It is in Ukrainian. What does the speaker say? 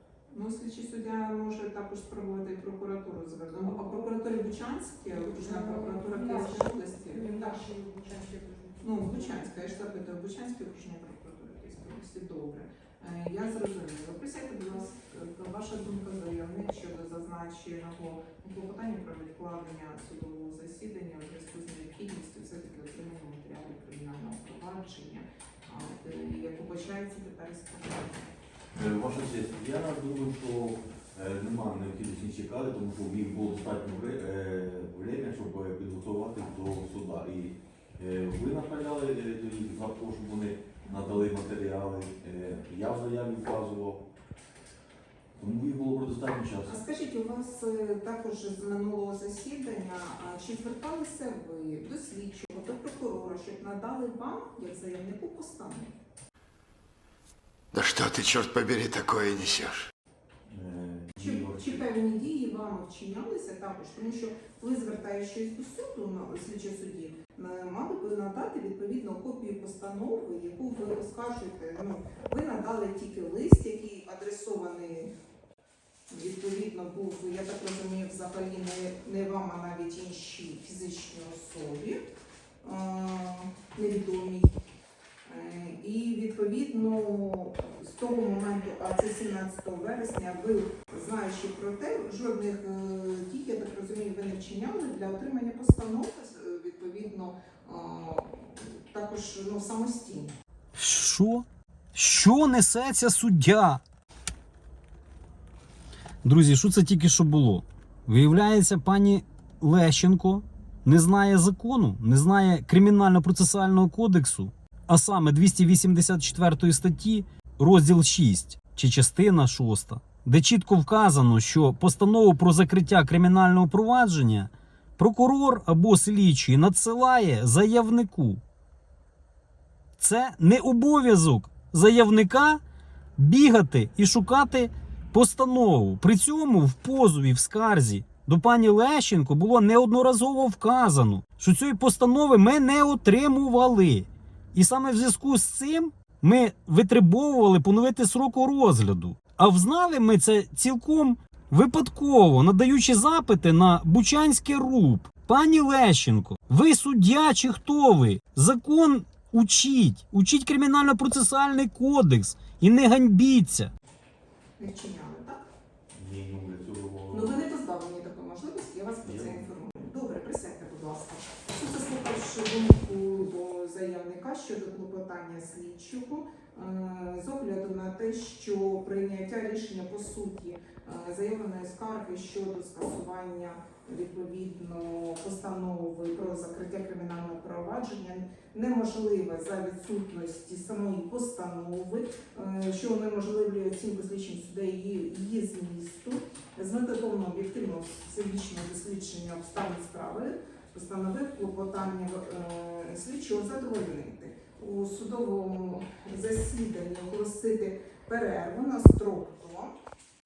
Ну, слідчий суддя може також спробувати і прокуратуру звернути. Ну, А прокуратура Бучанська, окружна прокуратура Київської області. Він наші Бучанські окружні. Ну, Бучанська, я ж запитую, Бучанська окружна прокуратура Київської області. Добре. Е, Я зрозуміла. Присядьте, будь ласка, ваша думка зазначеного клопотання про відкладення судового засідання у зв'язку з необхідністю все-таки отримання матеріалів кримінального провадження. Як вбачається тепер. Е, Ваша честь, я думаю, що е, немає необхідності чекати, тому що в них було достатньо е, время, щоб підготувати до суда. І ви направляли їх за те, щоб вони надали матеріали. Я в заяві вказував. Тому їх було достатньо А скажіть, у вас е, також з минулого засідання, чи зверталися ви до слідчого, до прокурора, щоб надали вам, як заявнику, постанову? Да что ты, черт побери, такое несешь? Е, Чи, чи певні дії вами вчинялися також? Тому що ви, звертаючись до суду на слідчі судді, мали б надати відповідно копію постанови, яку ви оскаржуєте. Ну, ви надали тільки лист, який адресований. Відповідно, був, я так розумію, взагалі не, не вам, а навіть іншій фізичній особі е, невідомій. Е, І відповідно з того моменту, а це 17 вересня, ви знаючи про те, жодних е, дій, я так розумію, ви не вчиняли для отримання постанови, відповідно, також ну, самостійно. Що? Що несеться суддя? Друзі, що це тільки що було? Виявляється, пані Лещенко не знає закону, не знає кримінально-процесуального кодексу, а саме 284 статті, розділ 6 чи частина 6, де чітко вказано, що постанову про закриття кримінального провадження прокурор або слідчий надсилає заявнику. Це не обов'язок заявника бігати і шукати постанову. При цьому в позові в скарзі до пані Лещенко було неодноразово вказано, що цієї постанови ми не отримували. І саме в зв'язку з цим ми витребовували поновити сроку розгляду. А взнали ми це цілком випадково, надаючи запити на Бучанський руб. Пані Лещенко, ви суддя чи хто ви? Закон учіть, учіть кримінально-процесуальний кодекс і не ганьбіться. Не вчиняли, так? Ні, ну, для цього... Ну ви не позбавлені такої можливості, я вас про це інформую. Добре, присядьте, будь ласка. Суд заслухавши думку до заявника щодо клопотання слідчого, е, з огляду на те, що прийняття рішення по суті е, заявленої скарги щодо скасування відповідно постанови про закриття кримінального провадження неможливе за відсутності самої постанови, е, що унеможливлює оцінку слідчим суддею її, її змісту з методом об'єктивного всебічного дослідження обставин справи постановив клопотання е, слідчого задовольнити у судовому засіданні оголосити перерву на строк до